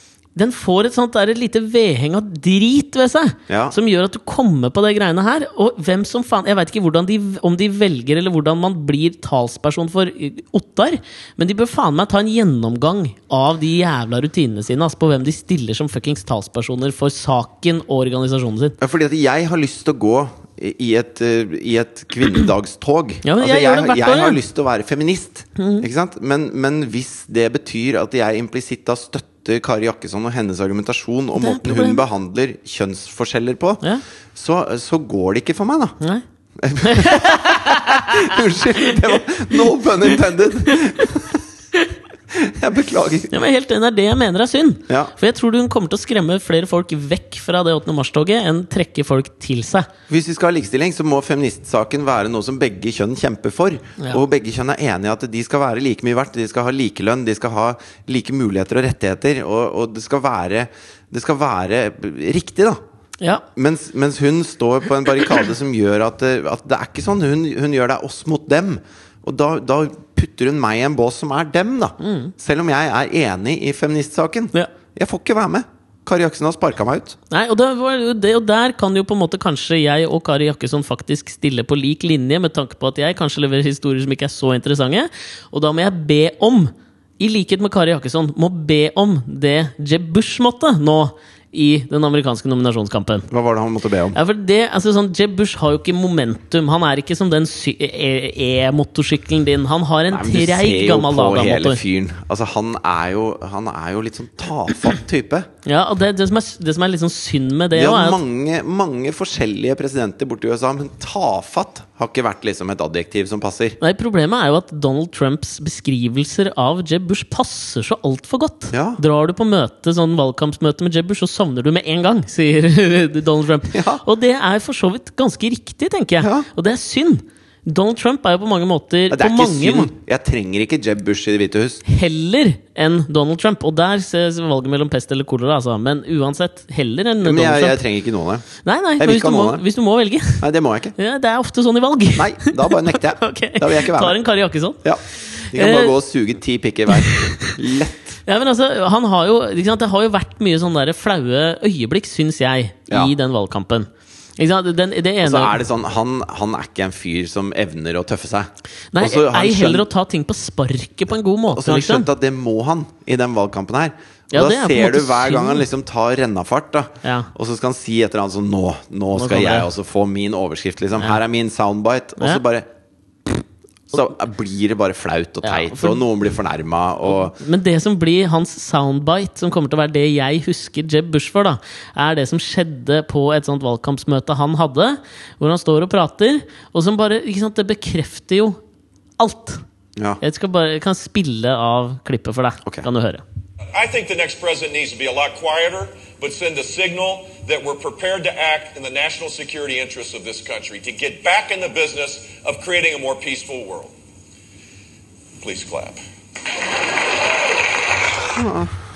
Den får et sånt der, et lite vedheng av drit ved seg, Ja. som gjør at du kommer på de greiene her. Og hvem som faen Jeg veit ikke hvordan de, om de velger, eller hvordan man blir talsperson for eh, Ottar, men de bør faen meg ta en gjennomgang av de jævla rutinene sine. Altså på hvem de stiller som fuckings talspersoner for saken og organisasjonen sin. Ja, Fordi at jeg har lyst til å gå i i et, eh, i et kvinnedagstog. Altså, Ja, men jeg gjør det hvert jeg, år, Mhm. ja. har lyst til å være feminist. Ikke sant? Men, men hvis det betyr at jeg implisitt da støtter Kari Jakkesson og hennes argumentasjon Det og er måten hun problemet. behandler kjønnsforskjeller på, Ja. så, så går det ikke for meg, da. Nei. Unnskyld, det var no pun intended. Jeg beklager. Ja, men helt enig, Det er det jeg mener er synd. Ja. For jeg tror hun kommer til å skremme flere folk vekk fra det 8. mars-toget enn trekke folk til seg. Hvis vi skal ha likestilling, så må feministsaken være noe som begge kjønn kjemper for. Ja. Og begge kjønn er enige i at de skal være like mye verdt, de skal ha likelønn, de skal ha like muligheter og rettigheter, og, og det, skal være, det skal være riktig, da. Ja, Mens, mens hun står på en barrikade som gjør at, det- at det er ikke sånn. Hun, hun gjør det er oss mot dem. Og da, da putter hun meg i en bås som er dem, da. Selv om jeg er enig i feministsaken. Mm. Ja. Jeg får ikke være med. Kari Jaksen har sparka meg ut. Nei, og, det, var jo det, og der kan jo på en måte kanskje jeg og Kari Jakkesson faktisk stille på lik linje, med tanke på at jeg kanskje leverer historier som ikke er så interessante. Og da må jeg be om, i likhet med Kari Jakkesson, må be om det Jeb Bush måtte nå i den amerikanske nominasjonskampen. Hva var det han måtte be om? Ja, for det, altså sånn, Jeb Bush har jo ikke momentum. Han er ikke som den sy- e- E-motorsykkelen din. Han har en Nei, men du treig, ser jo gammel på hele Lada-motor. fyren. Altså, han er jo, han er jo litt sånn tafatt type. Ja, og det, det, som er, det som er litt sånn synd med det, Vi også, har er at mange, mange forskjellige presidenter borti USA, men tafatt har ikke vært liksom et adjektiv som passer. Nei, Problemet er jo at Donald Trumps beskrivelser av Jeb Bush passer så altfor godt. Ja. Drar du på møte, sånn valgkampsmøte med Jeb Bush, så sovner du med en gang, sier Donald Trump. Ja. Og det er for så vidt ganske riktig, tenker jeg. Ja. Og det er synd. Donald Trump er jo på mange måter Ja, Det er på ikke mange synd. Jeg trenger ikke Jeb Bush i Det hvite hus. må- heller enn Donald Trump. Og der ses valget mellom pest eller kolera, altså. Men uansett, heller enn Men Donald jeg, jeg Trump. trenger ikke noen av dem. Nei, nei, vil men hvis du, ikke ha må, noen av dem. hvis du må velge. Nei, det må jeg ikke. Ja, det er ofte sånn i valg. Nei, da bare nekter jeg. Ok. Da vil jeg ikke være Tar en med. Kari Jakkesson. Ja. De kan Eh. bare gå og suge ti pikker hver. Lett. Ja, men altså, han har jo, ikke sant, Det har jo vært mye sånne der flaue øyeblikk, syns jeg, Ja. i den valgkampen. Ikke sant? Den, det ene, Så er det sånn, han, han er ikke en fyr som evner å tøffe seg. Nei, Og så har han ei heller skjønt- å ta ting på sparket på en god Og måte. så har han liksom. skjønt at det må han i den valgkampen her. Og Ja, det er da på en ser du måte hver gang han synd. liksom tar rennafart, da. Ja. Og så skal han si et eller annet sånn Nå, nå kommer skal jeg det." også få min overskrift, liksom. Her er min soundbite. Og Ja. så bare Så blir det bare flaut og Ja, teit, for- og noen blir fornærma, og liksom. Men det som blir hans soundbite, som kommer til å være det jeg husker Jeb Bush for, da, er det som skjedde på et sånt valgkampsmøte han hadde, hvor han står og prater, og som bare ikke sant, Det bekrefter jo alt. Ja. Jeg skal bare, jeg kan spille av klippet for deg. Ok. Kan du høre. I think the next president needs to be a lot quieter, but send a signal that we're prepared to act in the national security interests of this country to get back in the business of creating a more peaceful world. Please clap.